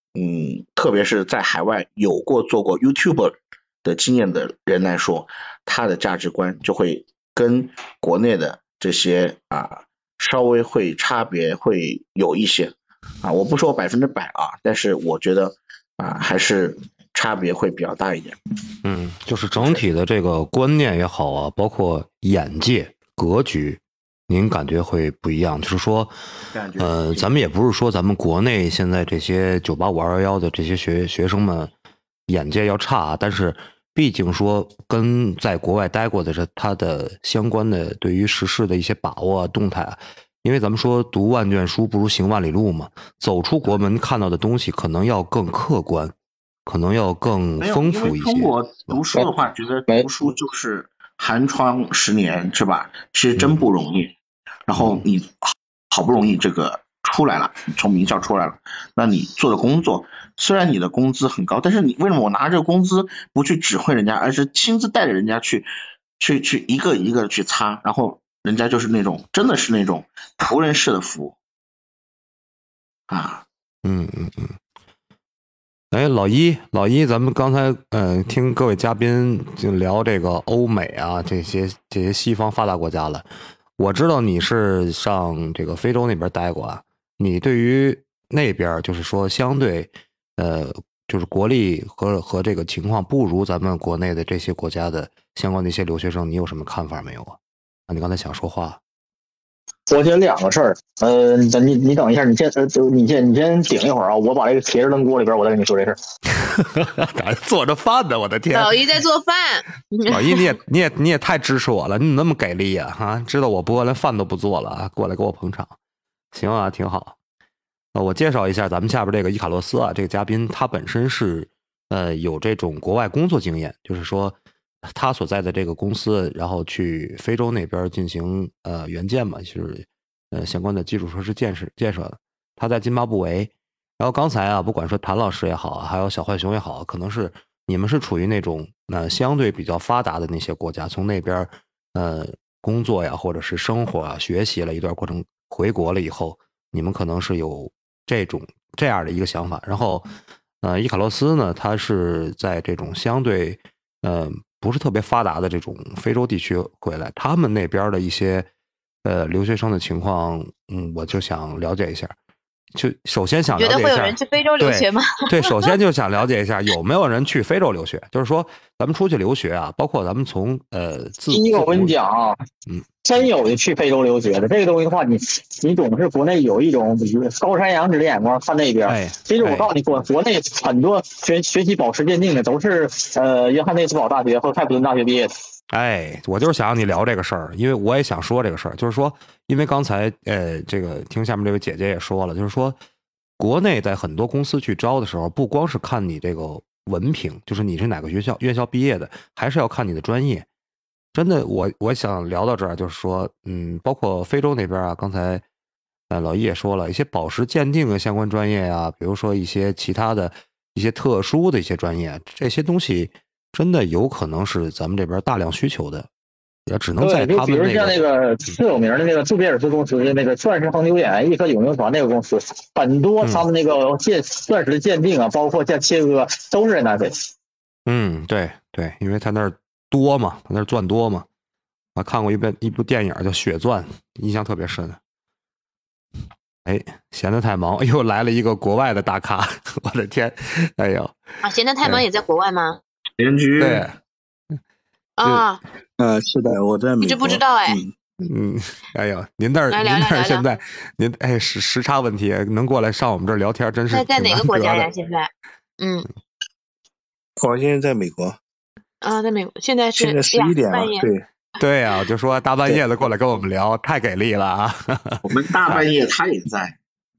嗯，特别是在海外有过做过 YouTube 的经验的人来说，他的价值观就会跟国内的这些啊稍微会差别会有一些啊，我不说百分之百啊，但是我觉得啊还是差别会比较大一点。嗯，就是整体的这个观念也好啊，包括眼界格局。您感觉会不一样，就是说，呃，咱们也不是说咱们国内现在这些九八五二幺幺的这些学学生们眼界要差，但是毕竟说跟在国外待过的这他的相关的对于时事的一些把握动态，因为咱们说读万卷书不如行万里路嘛，走出国门看到的东西可能要更客观，可能要更丰富一些。因为中国读书的话，觉得读书就是寒窗十年，是吧？其实真不容易。然后你好好不容易这个出来了，从名校出来了，那你做的工作虽然你的工资很高，但是你为什么我拿这个工资不去指挥人家，而是亲自带着人家去去去一个一个去擦，然后人家就是那种真的是那种仆人式的服务啊。嗯嗯嗯。哎，老一，老一，咱们刚才呃听各位嘉宾就聊这个欧美啊，这些这些西方发达国家了。我知道你是上这个非洲那边待过啊，你对于那边就是说相对呃就是国力和和这个情况不如咱们国内的这些国家的相关的一些留学生，你有什么看法没有啊？啊，你刚才想说话，我觉得两个事儿，呃，等你你等一下，你先呃，就你先你先顶一会儿啊，我把这个茄子扔锅里边，我再跟你说这事儿。还做着饭呢，我的天！老一在做饭，老一，你也你也你也太支持我了，你怎么那么给力呀、啊？知道我不饿，连饭都不做了啊，过来给我捧场，行啊，挺好。呃，我介绍一下咱们下边这个伊卡洛斯啊，这个嘉宾他本身是呃有这种国外工作经验，就是说他所在的这个公司，然后去非洲那边进行呃援建嘛，就是呃相关的基础设施建设建设。他在津巴布韦，然后刚才啊，不管说谭老师也好，还有小浣熊也好，可能是你们是处于那种呃相对比较发达的那些国家，从那边呃工作呀，或者是生活啊、学习了一段过程，回国了以后，你们可能是有这种这样的一个想法。然后呃，伊卡洛斯呢，他是在这种相对呃不是特别发达的这种非洲地区回来，他们那边的一些呃留学生的情况，嗯，我就想了解一下。就首先想了解一下，觉得会有人去非洲留学吗？对，首先就想了解一下有没有人去非洲留学。就是说，咱们出去留学啊，包括咱们从呃自第一个我跟你讲啊，嗯，真有的去非洲留学的这个东西的话，你你总是国内有一种高山仰止的眼光看那边。哎，其实我告诉你，国国内很多学学习保持鉴定的都是呃约翰内斯堡大学和开普敦大学毕业的。哎，我就是想让你聊这个事儿，因为我也想说这个事儿，就是说，因为刚才呃，这个听下面这位姐姐也说了，就是说，国内在很多公司去招的时候，不光是看你这个文凭，就是你是哪个学校院校毕业的，还是要看你的专业。真的，我我想聊到这儿，就是说，嗯，包括非洲那边啊，刚才呃老易也说了一些宝石鉴定的相关专业啊，比如说一些其他的一些特殊的一些专业，这些东西。真的有可能是咱们这边大量需求的，也只能在他们那比如像那个个最有名的那个杜比尔斯公司的那个钻石恒久眼一颗永流传那个公司，很多他们那个鉴钻石的鉴定啊，包括像切割，都是在那里。嗯，对对，因为他那儿多嘛，他那儿钻多嘛。我看过一遍一部电影叫《血钻》，印象特别深。哎，闲得太忙，又来了一个国外的大咖，我的天！哎呦，啊，闲得太忙也在国外吗？邻居对，啊，呃，是的，我在美国。一直不知道哎嗯，嗯，哎呦，您那儿您那儿现在您哎时时差问题，能过来上我们这儿聊天，真是在在哪个国家呀？现在？嗯，我现在在美国，啊，在美国，现在是现在十一点了半夜。。对，对呀、我就说大半夜的过来跟我们聊，太给力了啊！我们大半夜他也在，